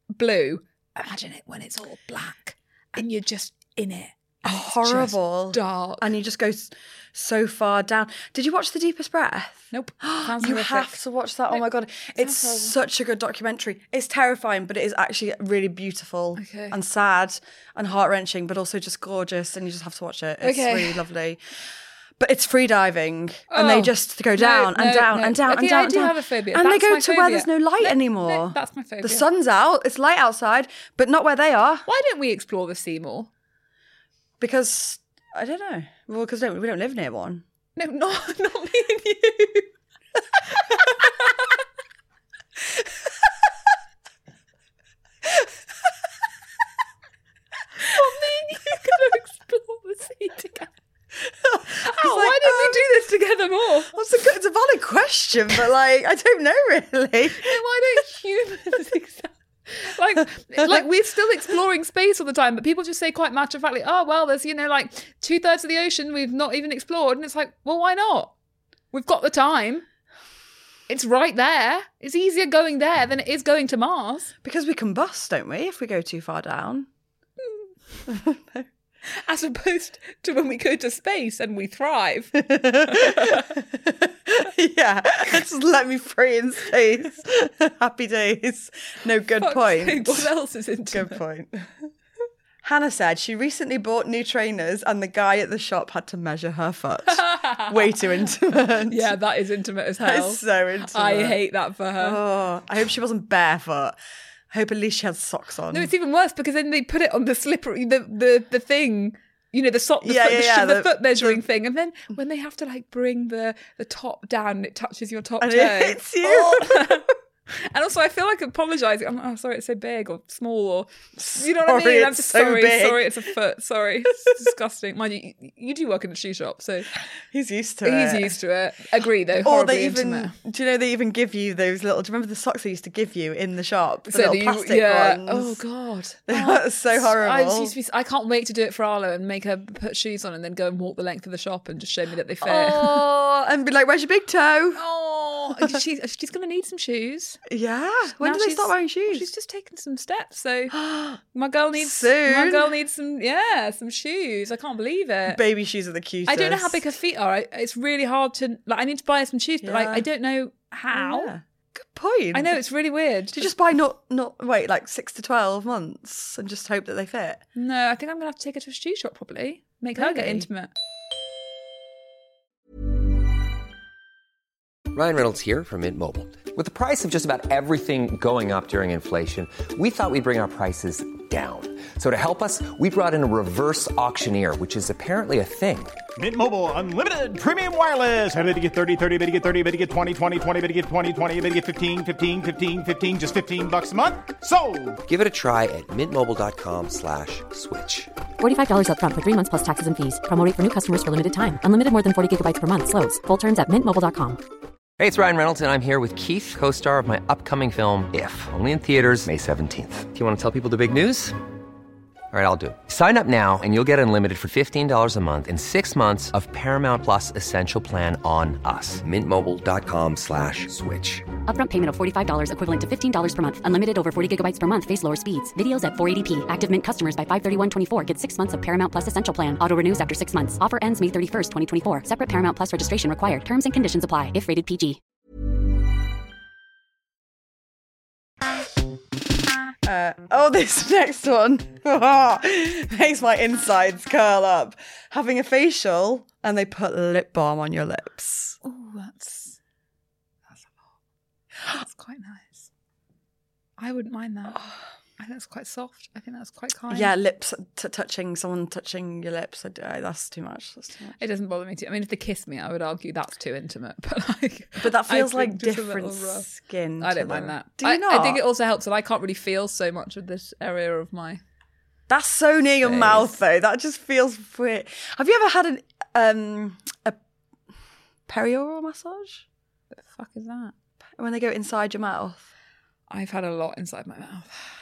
blue. Imagine it when it's all black and you're just in it. and it's just horrible, dark. and you just go s- so far down. Did you watch The Deepest Breath? nope. Sounds You horrific. have to watch that. Oh No, my god, it's horrible. such a good documentary. It's terrifying, but it is actually really beautiful Okay. and sad and heart wrenching, but also just gorgeous. And you just have to watch it. It's Okay. really lovely. But it's free diving, and they Oh, just go no, down and no, down no. and down Okay, and down. I and do down. have a phobia. And That's they go my to where phobia. there's no light No, no, anymore. that's my phobia. The sun's out. It's light outside, but not where they are Why don't we explore the sea more? because I don't know. Well, because we don't live near one. No, not not me and you. Well, me and you could explore the sea together. um, Ow, Oh, why like, didn't we do this together more? That's a good. It's a valid question, but like I don't know really. Then why don't humans accept? Like, like we're still exploring space all the time, but people just say quite matter of factly, "Oh well, there's you know like two thirds of the ocean we've not even explored," and it's like, well, why not? We've got the time. It's right there. It's easier going there than it is going to Mars. Because we combust, don't we, if we go too far down? As opposed to when we go to space and we thrive. yeah, just let me free in space. Happy days. No, good point. What else is in Good point. Hannah said she recently bought new trainers and the guy at the shop had to measure her foot. Way too intimate. Yeah, that is intimate as That hell. is so intimate. I hate that for her. Oh, I hope she wasn't barefoot. hope at least she has socks on. No, it's even worse because then they put it on the slippery the the, the thing. You know the sock, the, Yeah, foot, yeah, the, sh- yeah, the, the- foot measuring thing, and then when they have to like bring the the top down, and it touches your top And it toe. hits you. Oh. and also, I feel like apologising. I'm oh, sorry, it's so big or small, or you know what I Sorry, mean. I'm it's just so sorry, big. sorry, it's a foot. Sorry, it's disgusting. Mind you, you, you do work in a shoe shop, so He's used to it. he's used to it. Agree, though. Or horribly they even intimate. do you know they even give you those little? Do you remember the socks they used to give you in the shop? The that little you- plastic ones. Oh god, That was so horrible. I, just used to be, I can't wait to do it for Arlo and make her put shoes on and then go and walk the length of the shop and just show me that they fit. Oh, Oh, and be like, "Where's your big toe?" she's she's gonna need some shoes. Yeah. When Now do they she's- start wearing well, shoes? she's just taken some steps, so my girl needs my Soon. girl needs some yeah some shoes. I can't believe it. Baby shoes are the cutest. I don't know how big her feet are. I, it's really hard to like. I need to buy her some shoes, but like Yeah. I don't know how. Yeah. Good point. I know it's really weird. Do you just buy not not wait like six to twelve months and just hope that they fit? No, I think I'm gonna have to take her to a shoe shop probably. Make her get Really? intimate. Ryan Reynolds here from Mint Mobile. With the price of just about everything going up during inflation, we thought we'd bring our prices down. So to help us, we brought in a reverse auctioneer, which is apparently a thing. Mint Mobile unlimited premium wireless. Ready to get 30, 30, bit to get 30, bit to get 20, 20, 20, bit to get 20, 20, bit to get 15, 15, 15, 15 just 15 bucks a month. So, Give it a try at mintmobile.com slash switch. $45 upfront for three months plus taxes and fees. Promo rate for new customers for limited time. Unlimited more than 40 gigabytes per month. Slows. Full terms at mintmobile.com. Hey, it's Ryan Reynolds, and I'm here with Keith, co-star of my upcoming film, If, only in theaters May 17th. Do you want to tell people the big news? All right, I'll do. it. Sign up now and you'll get unlimited for $15 a month in six months of Paramount Plus Essential Plan on us. Mintmobile.com slash switch. Upfront payment of $45 equivalent to $15 per month. Unlimited over 40 gigabytes per month. Face lower speeds. Videos at 480p. Active Mint customers by 531.24 get six months of Paramount Plus Essential Plan. Auto renews after six months. Offer ends May 31st, 2024. Separate Paramount Plus registration required. Terms and conditions apply if rated PG. Oh, this next one makes my insides curl up. Having a facial and they put lip balm on your lips. Oh, that's that's a lot. That's quite nice. I wouldn't mind that. I think that's quite soft. I think that's quite kind. Yeah, lips t- touching someone touching your lips. I d- I- that's too much. That's too much. It doesn't bother me too. I mean, if they kiss me, I would argue that's too intimate. But like, But that I feels think like just a different little rough. skin. I to don't mind them. that. Do you I, not? I think it also helps that I can't really feel so much of this area of my. That's so near your Face. mouth though. That just feels weird. Have you ever had an um a perioral massage What the fuck is that? when they go inside your mouth? I've had a lot inside my mouth.